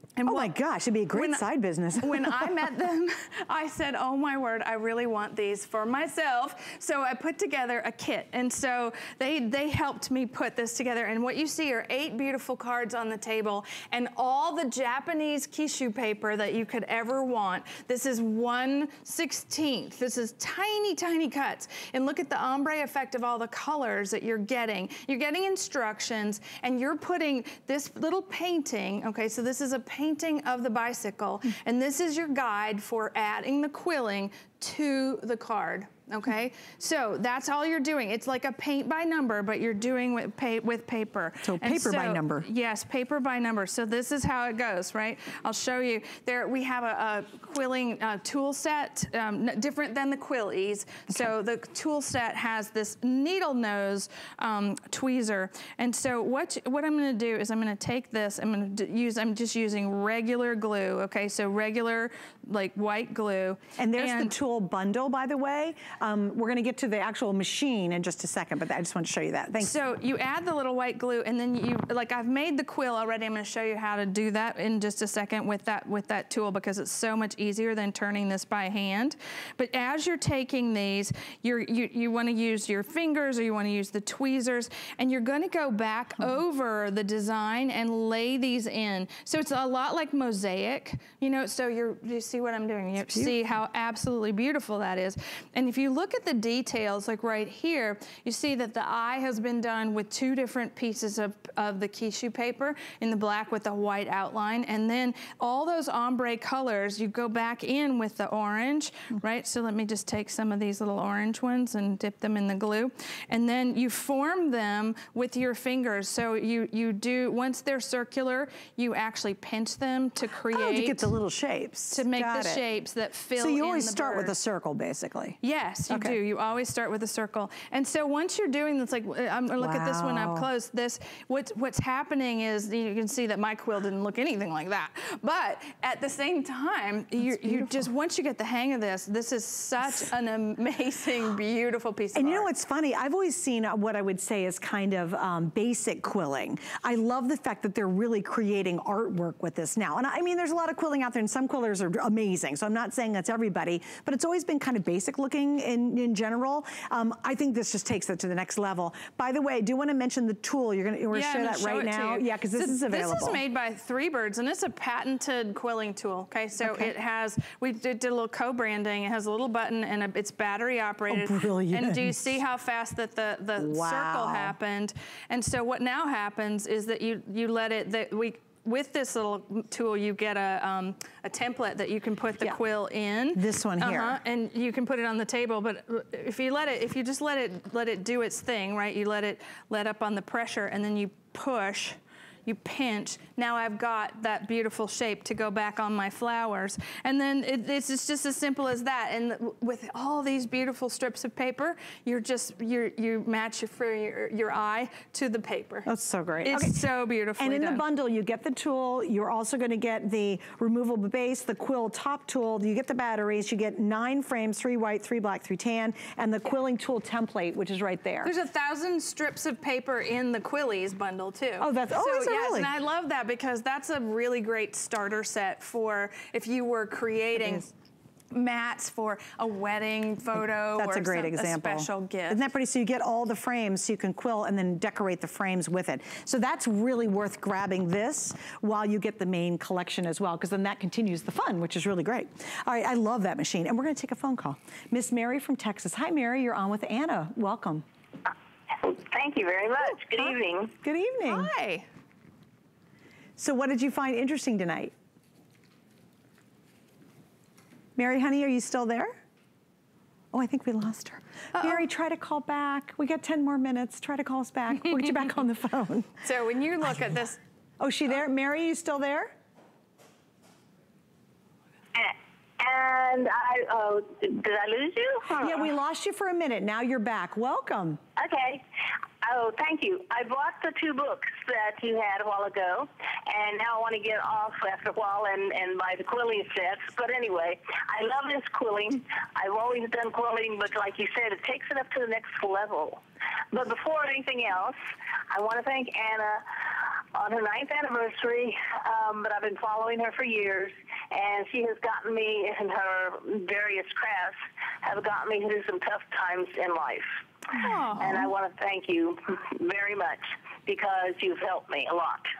And oh my gosh, it'd be a great when, side business. when I met them, I said, oh my word, I really want these for myself. So I put together a kit. And so they, they helped me put this together. And what you see are eight beautiful cards on the table and all the Japanese kishu paper that you could ever want. This is 1 16th. This is tiny, tiny cuts. And look at the ombre effect of all the colors that you're getting. You're getting instructions and you're putting this little painting, okay, so this is a painting painting of the bicycle. And this is your guide for adding the quilling to the card okay? So that's all you're doing. It's like a paint by number, but you're doing with, pa with paper. So paper so, by number. Yes, paper by number. So this is how it goes, right? I'll show you. There we have a, a quilling uh, tool set, um, different than the Quillies. Okay. So the tool set has this needle nose um, tweezer. And so what, what I'm gonna do is I'm gonna take this, I'm gonna use, I'm just using regular glue, okay? So regular like white glue. And there's and the tool bundle, by the way. Um, we're gonna get to the actual machine in just a second, but I just want to show you that. Thanks. So you add the little white glue and then you, like I've made the quill already. I'm gonna show you how to do that in just a second with that, with that tool because it's so much easier than turning this by hand. But as you're taking these, you're, you, you wanna use your fingers or you wanna use the tweezers and you're gonna go back hmm. over the design and lay these in. So it's a lot like mosaic, you know, so you're, you see what I'm doing? You see how absolutely beautiful that is. And if you look at the details, like right here, you see that the eye has been done with two different pieces of, of the kishu paper in the black with the white outline. And then all those ombre colors, you go back in with the orange, right? So let me just take some of these little orange ones and dip them in the glue. And then you form them with your fingers. So you, you do, once they're circular, you actually pinch them to create. Oh, to get the little shapes. To make Got the it. shapes that fill So you always start bird. with a circle, basically. Yes, Yes, you okay. do. You always start with a circle. And so once you're doing this, like I'm gonna look wow. at this one up close. This what's what's happening is you can see that my quill didn't look anything like that. But at the same time, you you just once you get the hang of this, this is such an amazing, beautiful piece. And you art. know what's funny? I've always seen what I would say is kind of um, basic quilling. I love the fact that they're really creating artwork with this now. And I mean, there's a lot of quilling out there, and some quillers are amazing. So I'm not saying that's everybody, but it's always been kind of basic looking in, in general. Um, I think this just takes it to the next level. By the way, I do want to mention the tool. You're going to yeah, show that show right now? Yeah, because this so is available. This is made by Three Birds, and it's a patented quilling tool, okay? So okay. it has, we did, did a little co-branding. It has a little button, and a, it's battery operated. Oh, brilliant. And do you see how fast that the, the wow. circle happened? And so what now happens is that you, you let it, that we, with this little tool, you get a, um, a template that you can put the yeah. quill in. This one here. Uh -huh, and you can put it on the table, but if you let it, if you just let it, let it do its thing, right? You let it let up on the pressure and then you push, you pinch. Now I've got that beautiful shape to go back on my flowers. And then it, it's just as simple as that. And with all these beautiful strips of paper, you're just, you're, you match for your, your eye to the paper. That's so great. It's okay. so beautiful. And in done. the bundle, you get the tool. You're also going to get the removable base, the quill top tool. You get the batteries. You get nine frames, three white, three black, three tan, and the quilling tool template, which is right there. There's a thousand strips of paper in the Quillies bundle too. Oh, that's, oh, so, yes, really? and I love that because that's a really great starter set for if you were creating mats for a wedding photo That's or a great some, example. a special gift. Isn't that pretty? So you get all the frames so you can quill and then decorate the frames with it. So that's really worth grabbing this while you get the main collection as well because then that continues the fun, which is really great. All right, I love that machine. And we're gonna take a phone call. Miss Mary from Texas. Hi, Mary, you're on with Anna. Welcome. Thank you very much. Good Hi. evening. Good evening. Hi. So what did you find interesting tonight? Mary, honey, are you still there? Oh, I think we lost her. Uh -oh. Mary, try to call back. We got 10 more minutes. Try to call us back. We'll get you back on the phone. So when you look at this. Oh, she there? Mary, you still there? And I, oh, did I lose you? Huh. Yeah, we lost you for a minute. Now you're back. Welcome. Okay. Oh, thank you. I bought the two books that you had a while ago, and now I want to get off after a while and, and buy the quilling sets. But anyway, I love this quilling. I've always done quilling, but like you said, it takes it up to the next level. But before anything else, I want to thank Anna on her ninth anniversary, um, but I've been following her for years, and she has gotten me in her various crafts, have gotten me through some tough times in life. Aww. And I want to thank you very much because you've helped me a lot.